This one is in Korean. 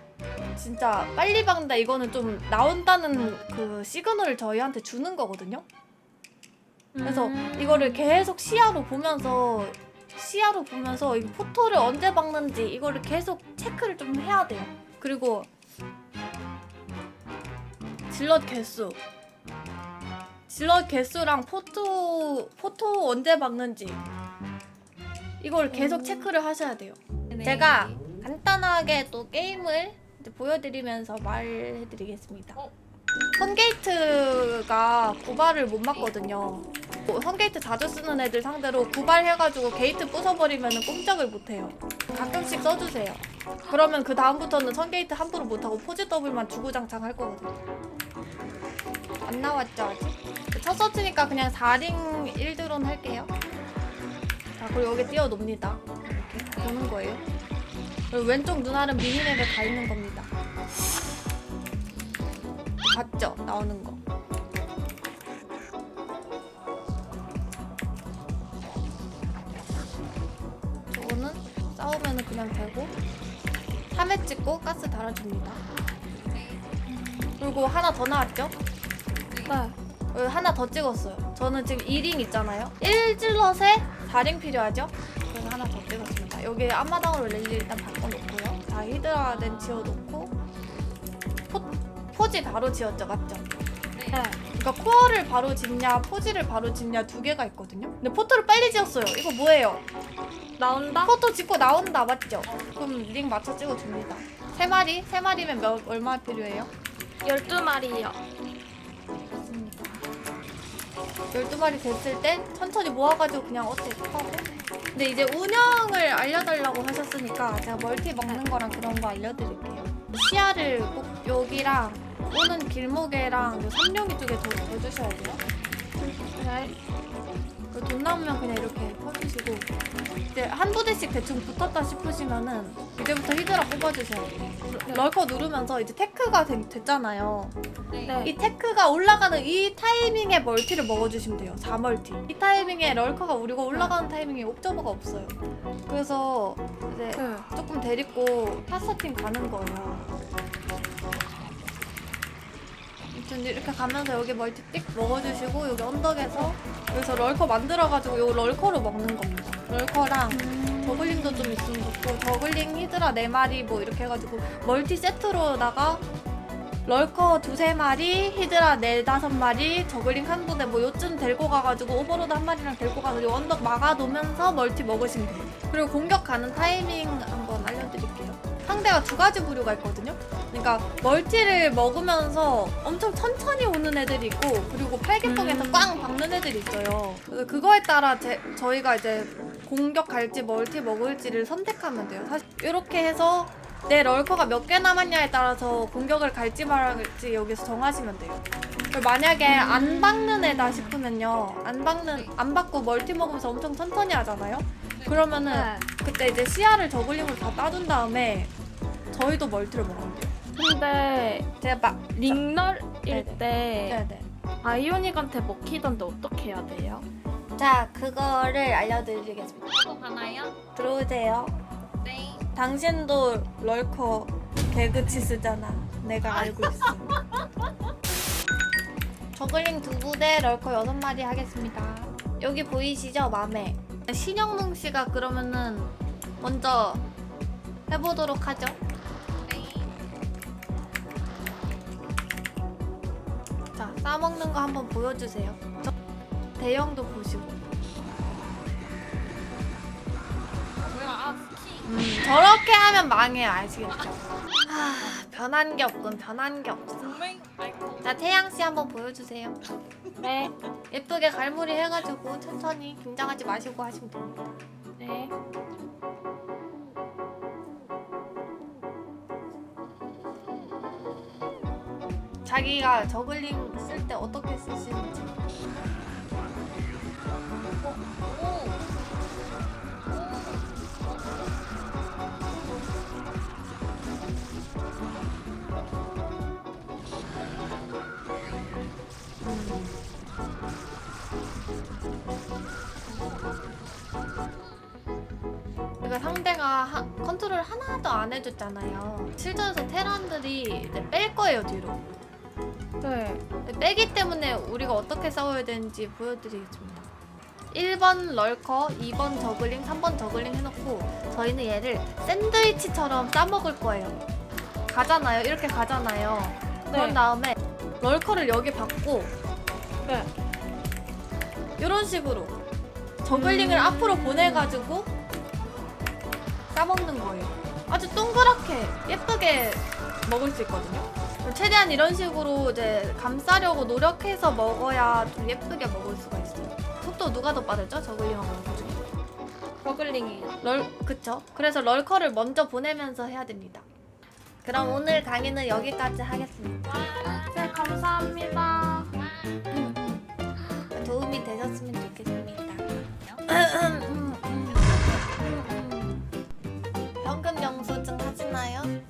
진짜 빨리 박는다 이거는 좀 나온다는 그 시그널을 저희한테 주는 거거든요. 그래서 음. 이거를 계속 시야로 보면서 시야로 보면서 이 포토를 언제 박는지 이거를 계속 체크를 좀 해야 돼요. 그리고 질럿 개수 질럿 개수랑 포토 포토 언제 박는지 이걸 계속 체크를 하셔야 돼요. 네. 제가 간단하게 또 게임을 이제 보여드리면서 말해드리겠습니다. 어? 선게이트가 구발을 못 맞거든요. 뭐 선게이트 자주 쓰는 애들 상대로 구발해가지고 게이트 부숴버리면 꼼짝을 못해요. 가끔씩 써주세요. 그러면 그 다음부터는 선게이트 함부로 못하고 포지 더블만 주구장창 할 거거든요. 안 나왔죠 아직? 첫 서치니까 그냥 4링 1드론 할게요. 자 그리고 여기 띄워놉니다. 이렇게 보는 거예요. 그리고 왼쪽 눈알은 미니맵에 가 있는 겁니다. 봤죠? 나오는 거. 저거는 싸우면 그냥 되고 3회 찍고 가스 달아줍니다. 그리고 하나 더 나왔죠? 네. 여기 하나 더 찍었어요. 저는 지금 2링 있잖아요. 1질럿에 4링 필요하죠? 그래서 하나 더 찍었습니다. 여기 앞마당으로 랠리 일단 바꿔놓고요. 자, 히드라덴 지어놓고 포, 포지 바로 지었죠, 맞죠? 네. 네. 그러니까 코어를 바로 짓냐 포지를 바로 짓냐 두 개가 있거든요. 근데 포토를 빨리 지었어요. 이거 뭐예요? 나온다? 포토 짓고 나온다 맞죠? 그럼 링 맞춰 찍어줍니다. 세 마리? 세 마리면 몇, 얼마 필요해요? 12마리요. 좋습니다. 12마리 됐을 때 천천히 모아가지고 그냥 어떻게 하고 근데 이제 운영을 알려달라고 하셨으니까 제가 멀티 먹는 거랑 그런 거 알려드릴게요. 시야를 꼭 여기랑 오는 길목에랑 요 삼룡이 쪽에 더, 더 주셔야 돼요. 네. 그리고 돈 남으면 그냥 이렇게 퍼주시고 이제 한 부대씩 대충 붙었다 싶으시면은 이제부터 히드라 뽑아주셔야 돼요. 럴커 누르면서 이제 테크가 된- 됐잖아요. 네. 네. 이 테크가 올라가는 이 타이밍에 멀티를 먹어주시면 돼요. 4멀티. 이 타이밍에 럴커가 우리가 올라가는 타이밍에 옵저버가 없어요. 그래서 이제 네. 조금 데리고 타스팅 가는 거예요. 아무튼 이렇게 가면서 여기 멀티 띡 먹어주시고 여기 언덕에서 여기서 럴커 만들어가지고 요 럴커로 먹는 겁니다. 럴커랑 저글링도 좀 있으면 좋고 저글링 히드라 4마리 뭐 이렇게 해가지고 멀티 세트로다가 럴커 두세 마리, 히드라 네 다섯 마리, 저글링 한 부대 뭐 요쯤 데리고 가가지고 오버로드 한 마리랑 데리고 가서 요 언덕 막아놓으면서 멀티 먹으시면 돼요. 그리고 공격 가는 타이밍 한번 알려드릴게요. 상대가 두 가지 부류가 있거든요. 그러니까 멀티를 먹으면서 엄청 천천히 오는 애들이 있고 그리고 팔기통에서 음. 꽝 박는 애들이 있어요. 그래서 그거에 따라 제, 저희가 이제 공격 갈지 멀티 먹을지를 선택하면 돼요. 사실 이렇게 해서 내 럴커가 몇 개 남았냐에 따라서 공격을 갈지 말지 여기서 정하시면 돼요. 만약에 안 박는 애다 싶으면요. 안 박는 안 받고 멀티 먹으면서 엄청 천천히 하잖아요. 그러면은 네. 그때 이제 시야를 저글링으로 다 따준 다음에 저희도 멀티를 먹으면 돼요. 근데 제가 막 링널일 네네. 때 네네. 아이오닉한테 먹히던데 어떻게 해야 돼요? 자 그거를 알려드리겠습니다. 저도 가나요? 들어오세요. 네. 당신도 럴커 개그치 쓰잖아. 내가 알고 있어. 저글링 두 부대, 럴커 여섯 마리 하겠습니다. 여기 보이시죠? 맘에. 신영몽 씨가 그러면은 먼저 해보도록 하죠. 네. 자, 싸먹는 거 한번 보여주세요. 저 대형도 보시고. 아. 음, 저렇게 하면 망해요. 아시겠죠? 하, 변한 게 없군. 변한 게 없어. 자, 태양 씨 한번 보여주세요. 네. 예쁘게 갈무리 해가지고 천천히 긴장하지 마시고 하시면 됩니다. 네. 자기가 저글링 쓸 때 어떻게 쓰시는지. 오. 그 하- 컨트롤 하나도 안 해줬잖아요. 실전에서 테란들이 이제 뺄 거예요 뒤로. 네. 빼기 때문에 우리가 어떻게 싸워야 되는지 보여드리겠습니다. 1번 럴커, 2번 저글링, 3번 저글링 해놓고 저희는 얘를 샌드위치처럼 싸먹을 거예요. 가잖아요. 이렇게 가잖아요. 그런 네. 다음에 럴커를 여기 받고 네. 이런 식으로 저글링을 음. 앞으로 보내가지고 까먹는 거예요. 아주 동그랗게 예쁘게 먹을 수 있거든요. 최대한 이런 식으로 이제 감싸려고 노력해서 먹어야 좀 예쁘게 먹을 수가 있어요. 속도 누가 더 빠르죠? 저글링 하는 것 중에. 저글링이 럴 그쵸? 그래서 럴커를 먼저 보내면서 해야 됩니다. 그럼 오늘 강의는 여기까지 하겠습니다. 네, 감사합니다. 음. 도움이 되셨으면 좋겠습니다. 음. 하시나요?